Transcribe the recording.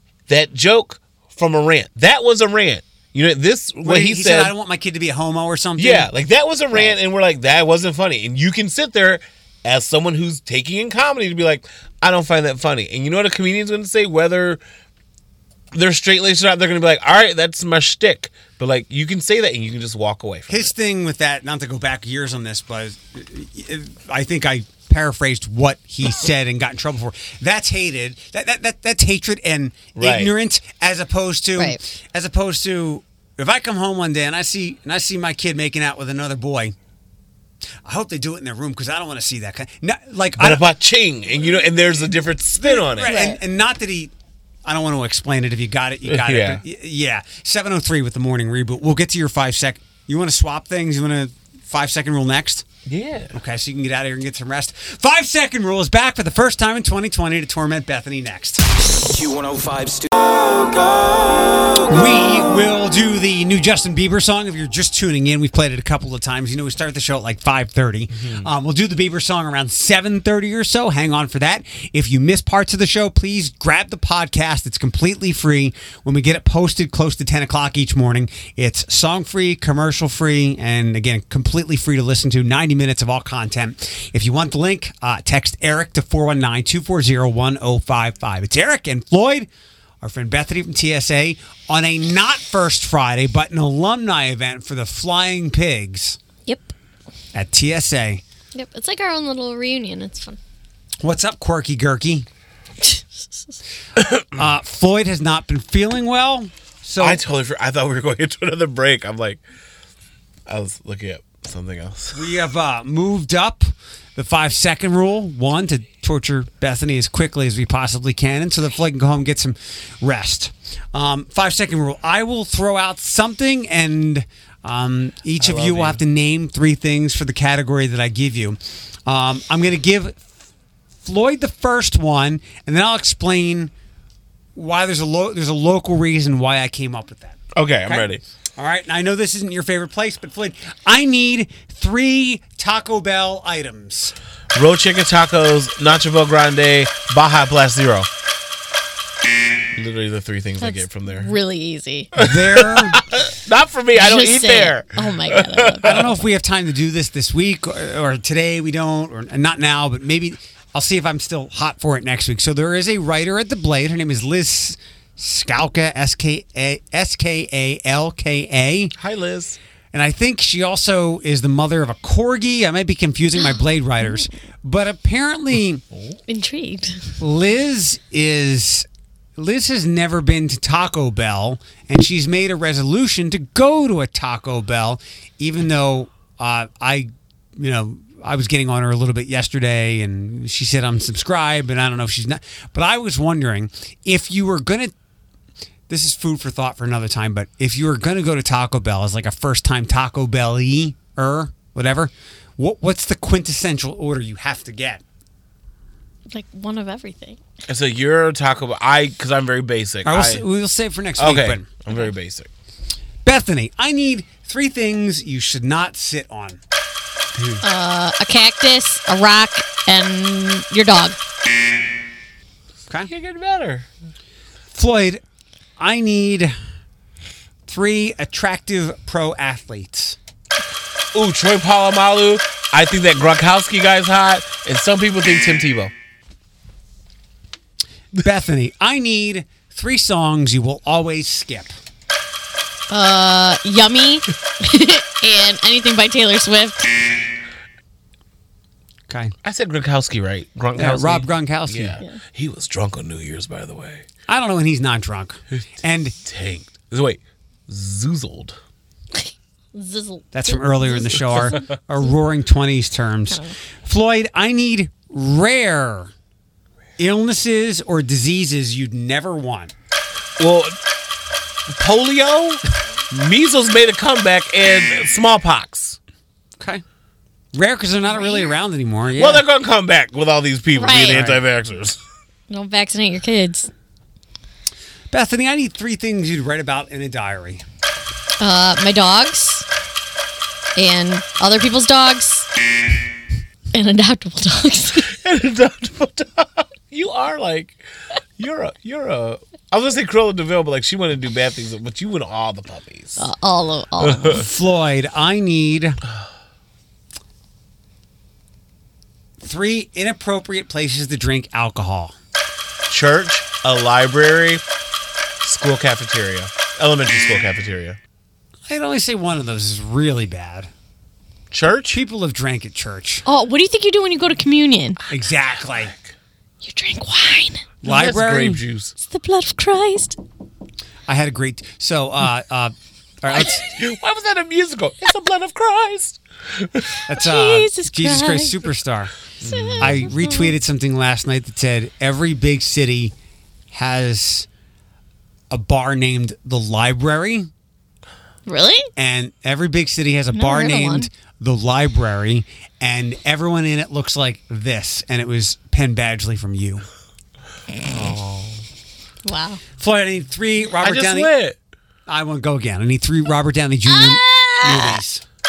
that joke from a rant. That was a rant. You know, this what, What he, said. I don't want my kid to be a homo or something. Yeah, like that was a rant, and we're like, that wasn't funny. And you can sit there as someone who's taking in comedy to be like, I don't find that funny. And you know what a comedian's going to say, whether they're straight laced or not, they're going to be like, all right, that's my shtick. But like, you can say that and you can just walk away from his it. thing with that. Not to go back years on this, but I think I paraphrased what he said and got in trouble for. That's hated. That that, that that's hatred and Right. ignorance, as opposed to Right. as opposed to if I come home one day and I see and I see my kid making out with another boy. I hope they do it in their room because I don't want to see that kind. Not, like But don't- about ching, and you know, and there's a different spin on it. Right, And, and not that he. I don't want to explain it. If you got it, you got Yeah. it. But yeah. Seven oh three with the morning reboot. We'll get to your five sec. You want to swap things? You want to five second rule next? Yeah. Okay, so you can get out of here and get some rest. Five second rule is back for the first time in 2020 to torment Bethany next. Q105 Stu. We will do the new Justin Bieber song. If you're just tuning in, we've played it a couple of times. You know, we start the show at like 5:30. Um, we'll do the Bieber song around 7:30 or so. Hang on for that. If you miss parts of the show, please grab the podcast. It's completely free. When we get it posted close to 10 o'clock each morning, it's song free, commercial free, and again, completely free to listen to. 90 minutes of all content. If you want the link, uh, text Eric to 419 240 1055. It's Eric and Floyd our friend Bethany from TSA on a not First Friday, but an alumni event for the Flying Pigs Yep. at TSA. Yep. It's like our own little reunion. It's fun. What's up, Quirky Gurky? uh, Floyd has not been feeling well, so I totally. I thought we were going into another break. I'm like, I was looking at something else. we have uh, moved up the five second rule. One to torture Bethany as quickly as we possibly can, and so that Floyd can go home and get some rest. Um, five second rule. I will throw out something, and um, each I of you will you. have to name three things for the category that I give you. Um, I'm going to give Floyd the first one, and then I'll explain why there's a lo- there's a local reason why I came up with that. Okay, I'm ready. All right. And I know this isn't your favorite place, but Floyd, I need three Taco Bell items. Roll chicken tacos, Nacho Bell Grande, Baja Blast Zero. Literally the three things I get from there. Really easy. There. Not for me. I don't Just eat say there. it. Oh my god. I love I don't know if we have time to do this this week or, or today. We don't, or not now, but maybe I'll see if I'm still hot for it next week. So there is a writer at the Blade. Her name is Liz Skalka, S K A S K A L K A. Hi, Liz. And I think she also is the mother of a corgi. I might be confusing my Blade Riders, but apparently Intrigued. Liz is Liz has never been to Taco Bell, and she's made a resolution to go to a Taco Bell, even though uh, I, you know, I was getting on her a little bit yesterday, and she said I'm subscribed, and I don't know if she's not. But I was wondering if you were gonna. This is food for thought for another time, but if you were gonna go to Taco Bell as like a first time Taco Bell or whatever, what what's the quintessential order you have to get? like one of everything. And so you're Taco Bell. I because I'm very basic. All right, we'll, I- s- we'll save for next week. okay, I'm very basic. Bethany, I need three things you should not sit on. Uh, a cactus, a rock, and your dog. Okay. Can't get better. Floyd, I need three attractive pro athletes. Ooh, Troy Polamalu. I think that Gronkowski guy's hot, and some people think Tim Tebow. Bethany, I need three songs you will always skip. Uh, yummy, and anything by Taylor Swift. Okay. I said Gronkowski, right? Uh, Gronkowski. Rob Gronkowski. Yeah. he was drunk on New Year's, by the way. I don't know when he's not drunk. And Tanked. Wait, zoozled. Zizzle. that's from earlier in the show, our, our roaring 20s terms. Floyd, I need rare illnesses or diseases you'd never want. Well, polio, measles made a comeback, and smallpox. Okay. Rare because they're not really around anymore. Yeah. Well, they're going to come back with all these people being anti-vaxxers. Don't vaccinate your kids. Bethany, I need three things you'd write about in a diary. Uh, my dogs, and other people's dogs, and adoptable dogs. and adoptable dog. You are like, you're a, you're a. I was gonna say Cruella de Vil, but like she wanted to do bad things, but you and all the puppies. Uh, all of all. Of them. Floyd, I need three inappropriate places to drink alcohol. Church, a library, school cafeteria, elementary school cafeteria. I'd only say one of those is really bad. Church. People have drank at church. Oh, what do you think you do when you go to communion? Exactly. You drink wine. That's Library. grape juice. It's the blood of Christ. I had a great. So, uh, uh, all right, let's, Why was that a musical? It's the blood of Christ. that's uh, Jesus Jesus Christ Christ. Superstar. I retweeted something last night that said every big city has a bar named the Library. Really? and every big city has a Never bar heard of named the library and everyone in it looks like this and it was penn badgley from you Wow. floyd i need three I robert just downey lit. i won't go again i need three robert downey jr Ah! movies